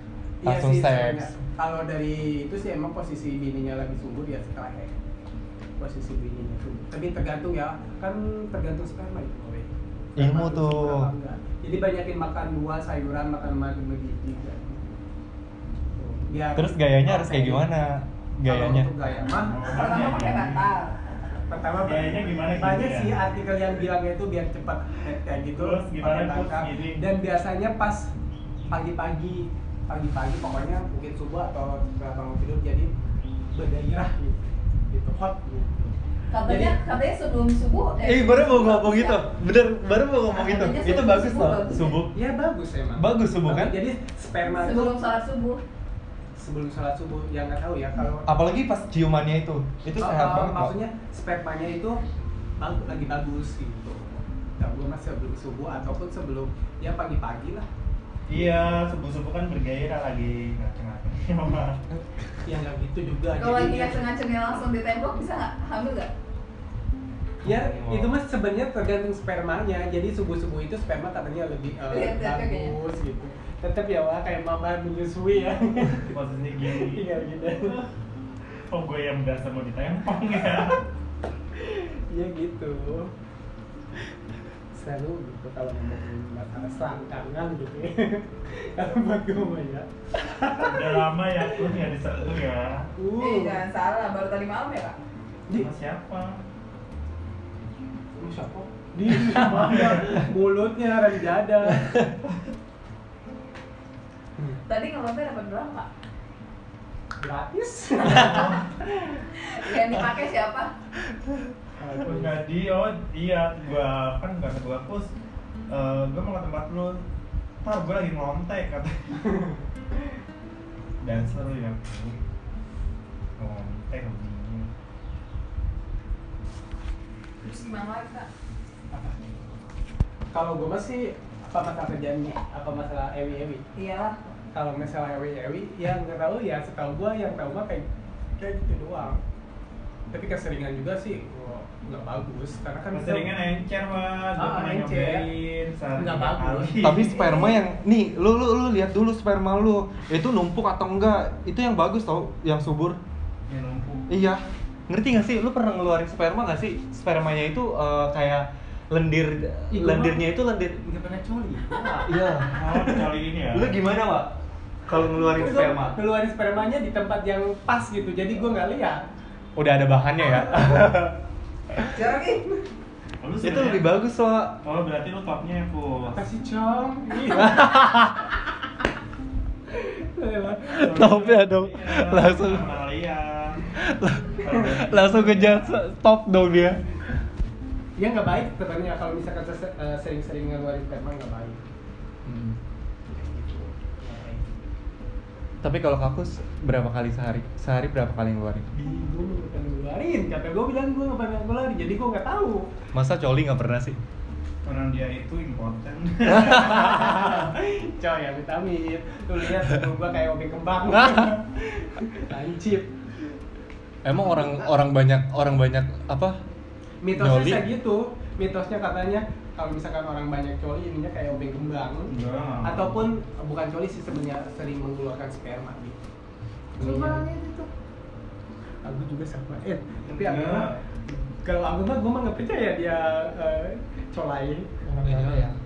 Iya langsung sih, sebenarnya. seks. Kalau dari itu sih emang posisi bininya lagi subur ya setelah hack. Posisi bininya subur. Tapi tergantung ya, kan tergantung sperma itu. Boy. Sperma Ilmu itu tuh. subur apa enggak. Jadi banyakin makan buah, sayuran, makan madu begitu. gitu. Biar Terus gayanya harus kayak gimana? Gayanya. Kalau Iya. untuk gaya mah Pertama pakai bantal. pertama Gayanya gimana gitu banyak ya? sih artikel yang bilangnya itu biar cepat head kayak gitu Terus gimana, pakai terus tangkap. gini? dan biasanya pas pagi-pagi pagi-pagi pokoknya mungkin subuh atau setelah bangun tidur jadi bergairah gitu gitu hot gitu Katanya Jadi- katanya sebelum subuh. iya. Eh, baru mau ngomong gitu. Bener, baru mau ngomong gitu. Katanya Itu sebelum bagus subuh loh, bagus. subuh. ya bagus emang Bagus subuh, kan? jadi sperma itu Sebelum sholat subuh. sebelum sholat subuh ya nggak tahu ya kalau Apalagi pas ciumannya itu. Ah, Itu Oh, sehat oh, banget. Pak. maksudnya spermanya itu bag- lagi bagus gitu Nah, gue mas sebelum subuh ataupun sebelum ya pagi-pagi lah Iya, subuh-subuh kan bergairah lagi ngaceng-ngaceng sama ya nggak gitu juga Kalau lagi Jadi, Iya. ngaceng-ngacengnya langsung di tembok bisa nggak? Hamil nggak? ya itu mas sebenarnya tergantung spermanya jadi subuh subuh itu sperma katanya lebih eh, Lihat, lihat Iya, kayaknya. bagus gitu tetap ya wah kayak mama menyusui ya di posisi gini. tinggal gitu Oh, gue yang berasa mau ditempong ya. ya gitu selalu gitu kalau ngomongin masalah selangkangan gitu ya kalau buat gue mah ya Udah lama ya aku nggak diseru ya. uh Eh jangan salah, baru tadi malam ya kak. Di- Sama siapa? Lu siapa? Di mana? Mulutnya dari dada. Tadi ngelontar dapat berapa? Gratis. Yang dipakai siapa? Aku tadi oh iya gua kan nggak kedua kus. Eh, gue mau ke tempat lu. Ntar gue lagi ngontek kata. Dancer lu ya. Ngontek begini. Terus gimana lagi kak? Kalau gue masih apa masalah kerjaan nih? Apa masalah ewi-ewi? Iyalah. Kalau masalah ewi-ewi, ya nggak tahu ya. Setahu gue yang tahu mah kayak kayak gitu doang. Tapi keseringan juga sih gua nggak bagus karena kan kita- Keseringan ya. encer wah, gue Ah, pernah encer. ya? nyobain sehari Nggak tiga bagus. kali. Tapi sperma yang nih, lu lu lu lihat dulu sperma lu. Itu numpuk atau enggak? Itu yang bagus tau, yang subur. Ya lumpuh. Iya. Ngerti gak sih? Lu pernah ngeluarin sperma gak sih? Spermanya itu eh, kayak lendir Ih, gua lendirnya itu lendir. nggak pernah coli. Iya. Oh, kali ini ya. Lu gimana, Pak? Kalau ngeluarin sperma? Keluarin spermanya di tempat yang pas gitu, jadi gue nggak lihat. Udah ada bahannya ya. Jorok ih. Oh, Lu Itu sebenarnya- lebih bagus, Pak. Oh, berarti lu topnya ya, Pus. Makasih Cong. Top ya dong. Iya, Langsung Amalia. langsung kejar stop dong dia. Ya nggak baik sebenarnya kalau misalkan ses- eh, sering-sering ngeluarin sperma nggak baik. Hmm. gitu. Nah, Tapi kalau kakus berapa kali sehari? Sehari berapa kali ngeluarin? Bingung nggak pernah ngeluarin, kata gue bilang gue nggak pernah ngeluarin, jadi gue nggak tahu. Masa coli nggak pernah sih? Orang dia itu impoten. Coy, ya vitamin. Lu lihat tubuh gue kayak obeng kembang. Tancip. Emang orang orang banyak orang banyak apa? Mitosnya Nyoli. kayak gitu. Mitosnya katanya kalau misalkan orang banyak coli ininya kayak obeng kembang. Enggak. Ataupun eh, bukan coli sih sebenarnya sering mengeluarkan sperma gitu. Coba lihat itu. Aku juga sama Ed. Tapi Ya. aku Iya. mah kalau aku mah gue mah nggak percaya dia eh, colai. Iya.